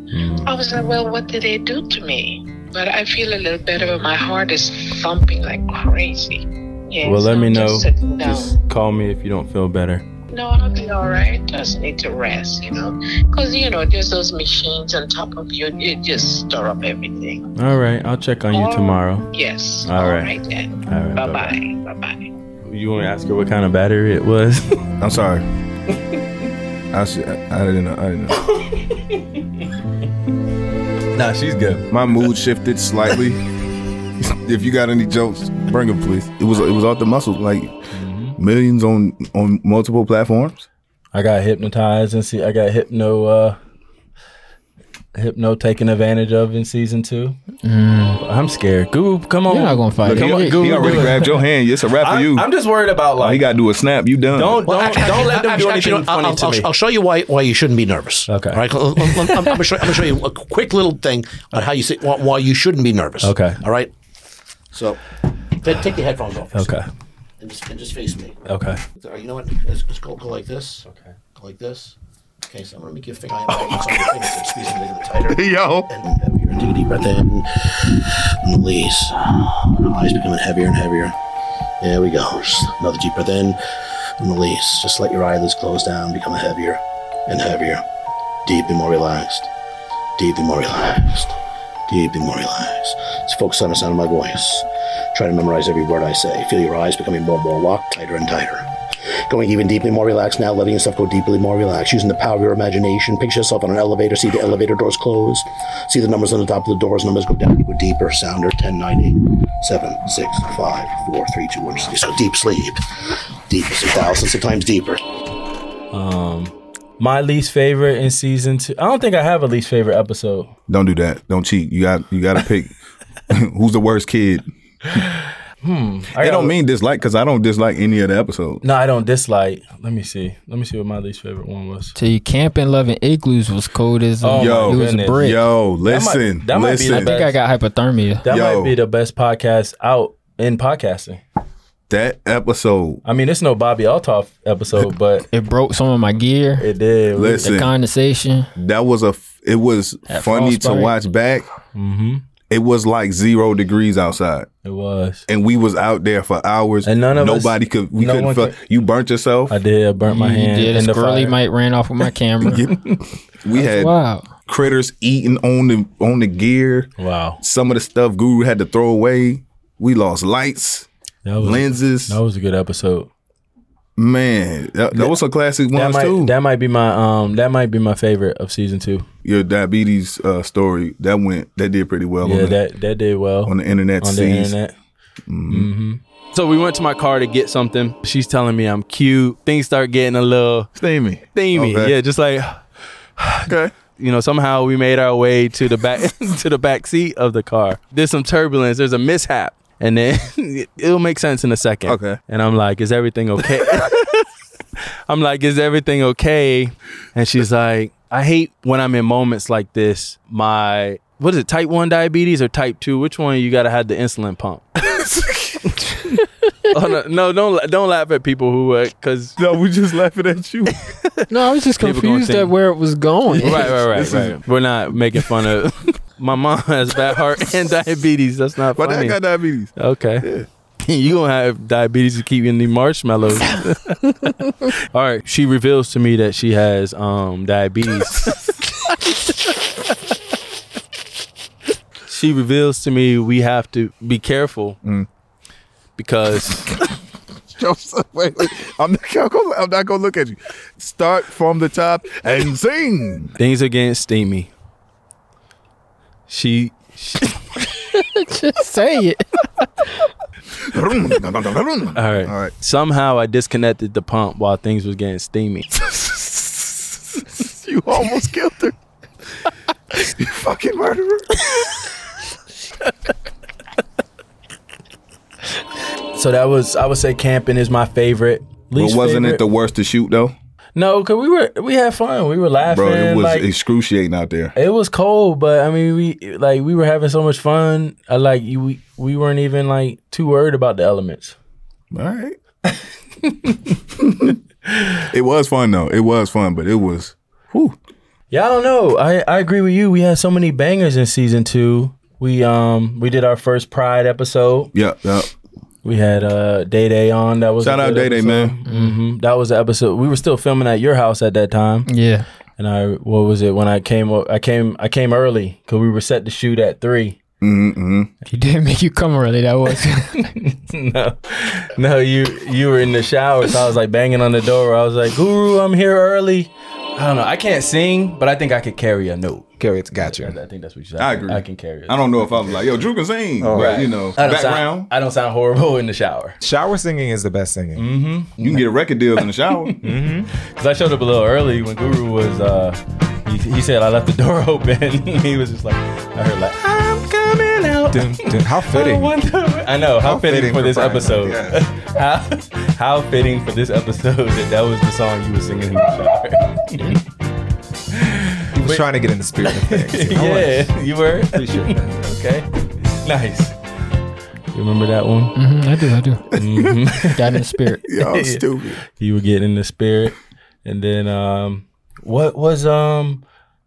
Mm. I was like, well, what did they do to me? But I feel a little better, but my heart is thumping like crazy. Yeah, Well, let so me I'm know. Just sitting down. Just call me if you don't feel better. No, I'll be all right. Just need to rest, you know. Because, you know, there's those machines on top of you. You just stir up everything. All right. I'll check on you tomorrow. Yes. All all right. right then. All right. Bye bye. Bye bye. You want to ask her what kind of battery it was? I'm sorry. I, should, I, I didn't know. I didn't know. nah, she's good. My mood shifted slightly. if you got any jokes, bring them, please. It was it was off the muscle, like millions on on multiple platforms. I got hypnotized and see. I got hypno. Uh, hypno taken advantage of in season two. Mm, I'm scared. Goo, come on. You're not gonna fight Come it. on, He- Goo. He already do it. grabbed your hand. It's a wrap for you. I'm, I'm just worried about All like. you gotta do a snap. You done. don't don't don't let them do Actually, anything actually, I'll- funny I'll, to I'll- me. I'll show you why why you shouldn't be nervous. Okay. All right. I'll- I'll- I'm, going to show, I'm gonna show you a quick little thing on how you say why, why you shouldn't be nervous. Okay. All right. So, take, take the headphones off. okay. Uh, And just, and just face me. Okay. All right, you know what? Let's, let's go, go like this. Okay. Go like this. Okay. So I'm gonna make you a finger. I'm gonna make you some fingers. Squeeze them a little tighter. Yo. And heavier. Take a deep breath in. And release. Eyes becoming heavier and heavier. There we go. Just another deep breath in. And release. Just let your eyelids close down, becoming heavier and heavier. Deeply more relaxed. Deeply more relaxed. Deeply more relaxed. Just focus on the sound of my voice. Try to memorize every word I say. Feel your eyes becoming more and more locked, tighter and tighter. Going even deeply more relaxed now, letting yourself go deeply more relaxed. Using the power of your imagination. Picture yourself on an elevator, see the elevator doors close. See the numbers on the top of the doors, numbers go down, you go deeper, sounder, 10, 9, 8, 7, 6, 5, 4, 3, 2, 1. So deep sleep. Deep, thousands of times deeper. My least favorite in season two. I don't think I have a least favorite episode. Don't do that. Don't cheat. You got you gotta pick who's the worst kid. I They got- don't mean dislike because I don't dislike any of the episodes. No, I don't dislike. Let me see. Let me see what my least favorite one was. To you camping loving igloos was cold as Oh a- my it was goodness. a brick. Yo, listen. that might be the listen. I think I got hypothermia. That Yo. might be the best podcast out in podcasting. that episode. I mean, it's no Bobby Altoff episode, but It broke some of my gear. it did. We- The Listen, condensation. that was a. f- It was funny to frostbite. watch back. It was like zero degrees outside, Mm-hmm. It was. and we was out there for hours, And none of us- nobody could. We no couldn't. one fu- could- you burnt yourself. I did. I burnt my you hand did. in the A squirrely fire. mite ran off with my camera. we had wow. critters eating on the on the gear. Wow. Some of the stuff Guru had to throw away. We lost lights, That was, lenses. that was a good episode. Man, that, that was a classic That one too. might, that might be my um that might be my favorite of season two. Your diabetes uh, story that went that did pretty well Yeah, on, the, that that did well. on the Mm-hmm. internet. on the scenes. internet. hmm So we went to my car to get something. She's telling me I'm cute. Things start getting a little Steamy. steamy. Okay. Yeah, just like Okay. you know, somehow we made our way to the back to the back seat of the car. There's some turbulence. There's a mishap, and then it'll make sense in a second. Okay. And I'm like, is everything okay? I'm like, is everything okay? And she's like, I hate when I'm in moments like this. My what is it? Type one diabetes or type two? Which one you got to have the insulin pump? oh, no, no, don't la- don't laugh at people who uh, because No, we just laughing at you. No, I was just People gonna confused think- at where it was going. right, right, right, This right. We're not making fun of. My mom has bad heart and diabetes. That's not But I funny. got diabetes. okay. you gonna have diabetes to keep eating the marshmallows. All right. She reveals to me that she has um diabetes. she reveals to me we have to be careful Mm. because I'm so- wait, wait. I'm not, I'm gonna- I'm not gonna look at you. Start from the top and sing. things are getting steamy. She Just say it. All right. All right. All right. Somehow I disconnected the pump while things was getting steamy. You almost killed her. you fucking murderer. so that was I would say camping is my favorite. But Least wasn't it favorite. the worst to shoot though? No, cause we were we had fun. We were laughing. Bro, it was like, excruciating out there. it was cold, but I mean we like we were having so much fun. I like you- we we weren't even like too worried about the elements. All right. it was fun though. It was fun, but it was whew. Yeah, I don't know. I, I agree with you. We had so many bangers in season two. We um we did our first Pride episode. Yep, yep. We had uh Day Day on. That was a Shout out good Day Day, episode. man. hmm That was the episode. We were still filming at your house at that time. Yeah. and I what was it when I came o- I came I came early because we were set to shoot at three. Mm-hmm. He didn't make you come early. That was. no, no, you you were in the shower, so I was like banging on the door. I was like, Guru, I'm here early. I don't know. I can't sing, but I think I could carry a note. Carry it. Gotcha. I think that's what you said. I agree. I can carry it. I don't know if I was like, yo, Drew can sing. but, you know, I don't background. Sound, I don't sound horrible in the shower Shower singing is the best singing. Mm. You can get a record deal in the shower. because I showed up a little early when Guru was. uh he, he said I left the door open. he was just like, I heard like, I'm coming out. Dun, dun. How I fitting. wonder- I know how, fitting, fitting for for this Pride Month, episode. yes. how how fitting for this episode that that was the song you were singing in the shower. He was trying to get in the spirit of things. I wanna- yeah, you were. Appreciate that. Okay, nice. You remember that one? Mm-hmm. Mhm, I do. I do. Got Mm-hmm. in the spirit. Y'all stupid. You were getting in the spirit, and then um, what was um,